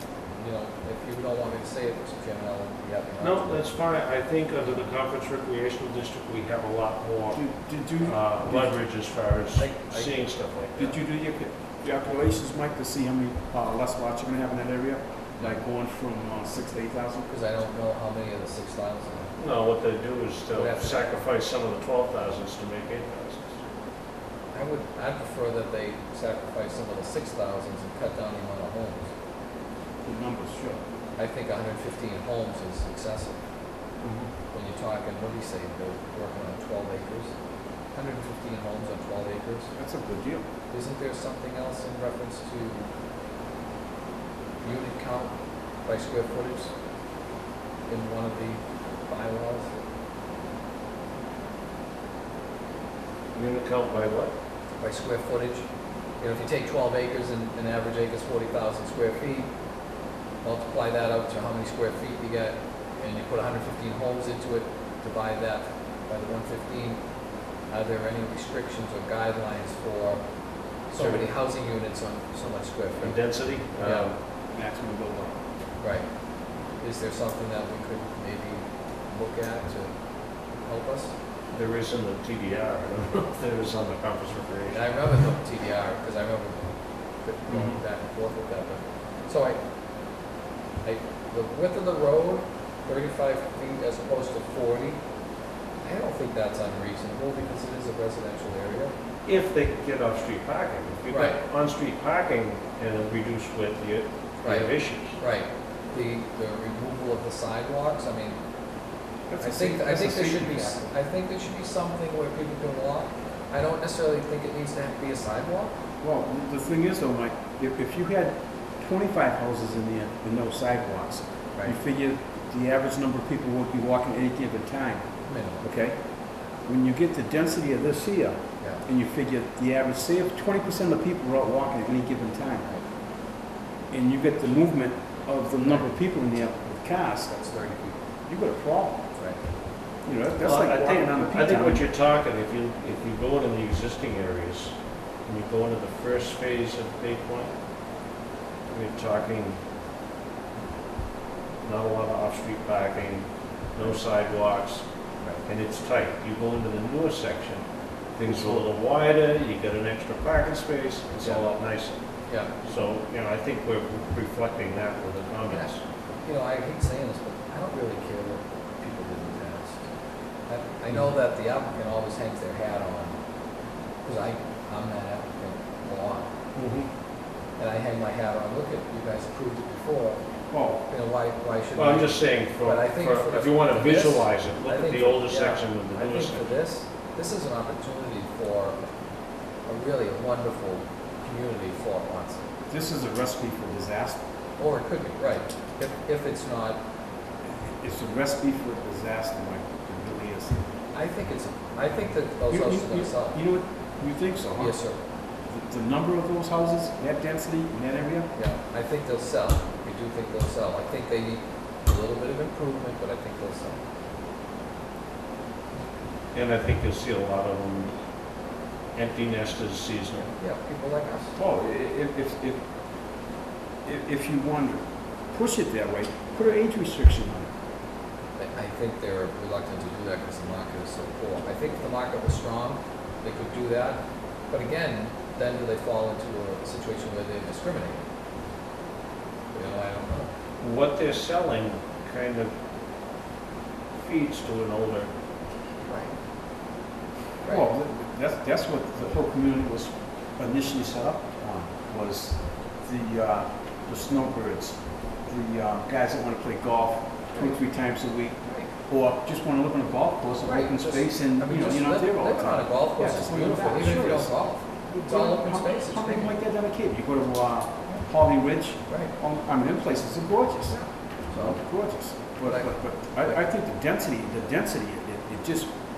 don't want me to say it, Mr. Chairman, I'll be happy. not No, to. that's fine. I think under the Conference Recreational District, we have a lot more Did did you, uh, leverage as far I- as I- seeing stuff like did that. you do your ca- calculations, Mike, to see how many uh, less lots you're gonna have in that area? Like going from uh, six to eight thousand? Because I don't know how many of the six thousand. No, what they do is We'd they'll have to- sacrifice some of the twelve thousands to make eight thousands. I would, I prefer that they sacrifice some of the six thousands and cut down the amount of homes. The numbers, sure. I think hundred and fifteen homes is excessive. When you're talking, what do you say, they're working on twelve acres? Hundred and fifteen homes on twelve acres? That's a good deal. Isn't there something else in reference to unit count by square footage in one of the bylaws? Unit count by what? By square footage? You know, if you take twelve acres and an average acre is forty thousand square feet, multiply that out to how many square feet you get, and you put hundred fifteen homes into it, divide that by the one fifteen, are there any restrictions or guidelines for so Sure. many housing units on so much square feet? And Density? Yeah. Um, Maximum build up. Right. Is there something that we could maybe look at to help us? There is in the TDR, I don't know if there is on the Conference And I Recreation. remember the TDR, because I remember going Mm-hmm. back and forth with that, but, so I, I, the width of the road, thirty-five feet as opposed to forty, I don't think that's unreasonable, because it is a residential area. If they can get off-street parking. If you get Right. on-street parking and a reduced width, you you Right. have issues. Right. The, the removal of the sidewalks, I mean, That's I a think, safe- I that's a think there should safety be, factor. I think there should be something where people can walk. I don't necessarily think it needs to have to be a sidewalk. Well, the thing is though, Mike, if, if you had twenty-five houses in there with no sidewalks, you figure the average number of people would be walking at any given time, Minimum, okay? When you get the density of this here, yeah. and you figure the average, say if twenty percent of the people are out walking at any given time, and you get the movement of the number of people in there with cars, That's thirty people, you got a problem. right? You know, that's Well, I like walking think- on a I think what P-town. you're talking, if you, if you go into the existing areas, and you go into the first phase of Bay Point, we're talking not a lot of off-street parking, no sidewalks, and it's tight. You go into the newer section, things are a little wider, you get an extra parking space, it's a lot nicer. Yeah, So, you know, I think we're reflecting that with the comments. you know, I hate saying this, but I don't really care what people did in the past. I, I know that the applicant always hangs their hat on, because I, I'm that applicant a lot, and I hang my hat on, look at, you guys approved it before, Oh, you know, why, why should we? Well, I'm just saying, for, But I think for- for- if you want to for this, visualize I it, look at think the for- older yeah, section with the I newer think for section. this, this is an opportunity for a really wonderful community for Monson. this is a recipe for disaster. Or it could be, right, if, if it's not, It's a recipe for disaster, Mike, it really is. I think it's, I think that Oh, those You- you- houses are gonna you- sell. You know what, you think so, huh? Yes, sir, The- The number of those houses, that density, in that area, yeah, I think they'll sell, I do think they'll sell, I think they need a little bit of improvement, but I think they'll sell. And I think you'll see a lot of them empty nesters seasonal. Yeah, people like us. Oh, i- if, if, if, if- if you wonder, push it that way, put an age restriction on it. I- I think they're reluctant to do that because the market is so poor. I think if the market was strong, they could do that. But again, then do they fall into a situation where they're discriminating? You know, I don't know. What they're selling kind of feeds to an older, Right. Right, Well, th- that's, that's what the whole community was initially set up on, was the, uh, the snowbirds, the, uh, guys that wanna play golf two, or three times a week, right. or just wanna live on a golf course, an Right, open just- space, and, I you mean, know, just you're not live, there all the living on a time. golf course is Yeah, just live in beautiful, that, even if you sure don't is. golf. It's You all know, open how- space, it's How come big. like that, that a kid, you go to, uh, Holly Ridge, Right. um, I mean, them places are gorgeous. So, Gorgeous. But I- But, but, but I, I think the density, the density, it, it just